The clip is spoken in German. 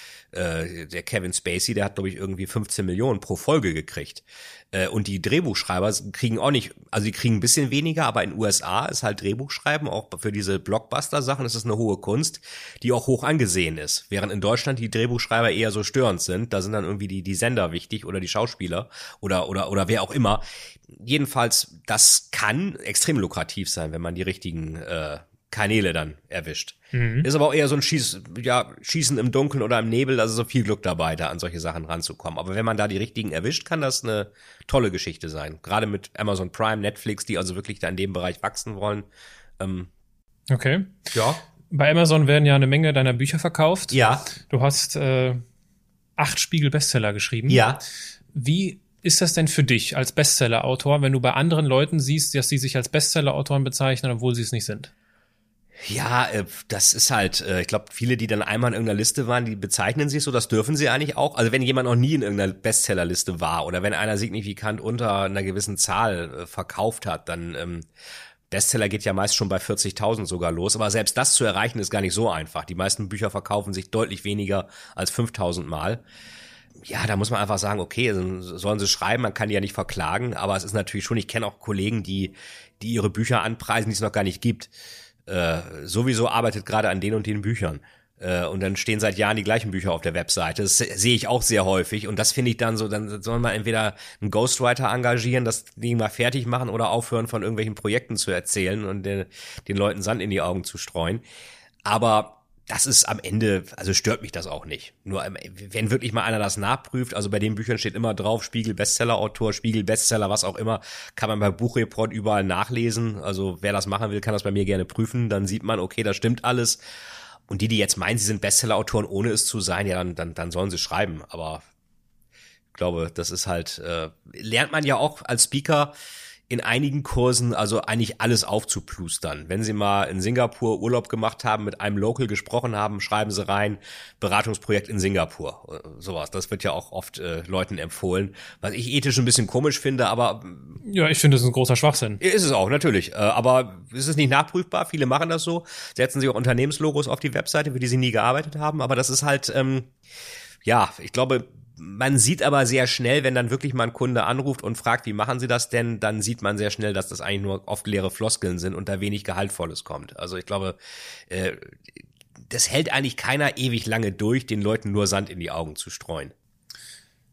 äh, der Kevin Spacey, der hat, glaube ich, irgendwie 15 Millionen pro Folge gekriegt. Äh, und die Drehbuchschreiber kriegen auch nicht, also die kriegen ein bisschen weniger, aber in USA ist halt Drehbuchschreiben, auch für diese Blockbuster-Sachen, ist es eine hohe Kunst, die auch hoch angesehen ist. Während in Deutschland die Drehbuchschreiber eher so störend sind, da sind dann irgendwie die, die Sender wichtig oder die Schauspieler oder, oder, oder wer auch immer. Jedenfalls, das kann extrem lukrativ sein, wenn man die richtigen äh, Kanäle dann erwischt. Mhm. Ist aber auch eher so ein Schieß, ja, Schießen im Dunkeln oder im Nebel, also so viel Glück dabei, da an solche Sachen ranzukommen. Aber wenn man da die richtigen erwischt, kann das eine tolle Geschichte sein. Gerade mit Amazon Prime, Netflix, die also wirklich da in dem Bereich wachsen wollen. Ähm, okay. Ja. Bei Amazon werden ja eine Menge deiner Bücher verkauft. Ja. Du hast äh, acht Spiegel-Bestseller geschrieben. Ja. Wie ist das denn für dich als Bestseller-Autor, wenn du bei anderen Leuten siehst, dass sie sich als Bestseller-Autoren bezeichnen, obwohl sie es nicht sind? Ja, äh, das ist halt, äh, ich glaube, viele, die dann einmal in irgendeiner Liste waren, die bezeichnen sich so, das dürfen sie eigentlich auch. Also wenn jemand noch nie in irgendeiner Bestsellerliste war oder wenn einer signifikant unter einer gewissen Zahl äh, verkauft hat, dann ähm, Bestseller geht ja meist schon bei 40.000 sogar los, aber selbst das zu erreichen ist gar nicht so einfach. Die meisten Bücher verkaufen sich deutlich weniger als 5.000 Mal. Ja, da muss man einfach sagen, okay, sollen sie schreiben, man kann die ja nicht verklagen, aber es ist natürlich schon, ich kenne auch Kollegen, die, die ihre Bücher anpreisen, die es noch gar nicht gibt äh, sowieso arbeitet gerade an den und den Büchern. Äh, und dann stehen seit Jahren die gleichen Bücher auf der Webseite. Das sehe ich auch sehr häufig. Und das finde ich dann so, dann soll man entweder einen Ghostwriter engagieren, das Ding mal fertig machen oder aufhören, von irgendwelchen Projekten zu erzählen und den, den Leuten Sand in die Augen zu streuen. Aber das ist am Ende, also stört mich das auch nicht. Nur ähm, wenn wirklich mal einer das nachprüft, also bei den Büchern steht immer drauf, Spiegel Bestseller-Autor, Spiegel Bestseller, was auch immer, kann man bei Buchreport überall nachlesen. Also wer das machen will, kann das bei mir gerne prüfen. Dann sieht man, okay, das stimmt alles. Und die, die jetzt meinen, sie sind Bestseller-Autoren, ohne es zu sein, ja, dann, dann, dann sollen sie schreiben. Aber ich glaube, das ist halt, äh, lernt man ja auch als Speaker, in einigen Kursen also eigentlich alles aufzuplustern. Wenn Sie mal in Singapur Urlaub gemacht haben, mit einem Local gesprochen haben, schreiben Sie rein, Beratungsprojekt in Singapur. Sowas. Das wird ja auch oft äh, Leuten empfohlen, was ich ethisch ein bisschen komisch finde, aber Ja, ich finde, das ist ein großer Schwachsinn. Ist es auch, natürlich. Äh, aber ist es nicht nachprüfbar? Viele machen das so, setzen sich auch Unternehmenslogos auf die Webseite, für die sie nie gearbeitet haben, aber das ist halt, ähm, ja, ich glaube, man sieht aber sehr schnell, wenn dann wirklich mal ein Kunde anruft und fragt, wie machen Sie das denn, dann sieht man sehr schnell, dass das eigentlich nur oft leere Floskeln sind und da wenig Gehaltvolles kommt. Also ich glaube, äh, das hält eigentlich keiner ewig lange durch, den Leuten nur Sand in die Augen zu streuen.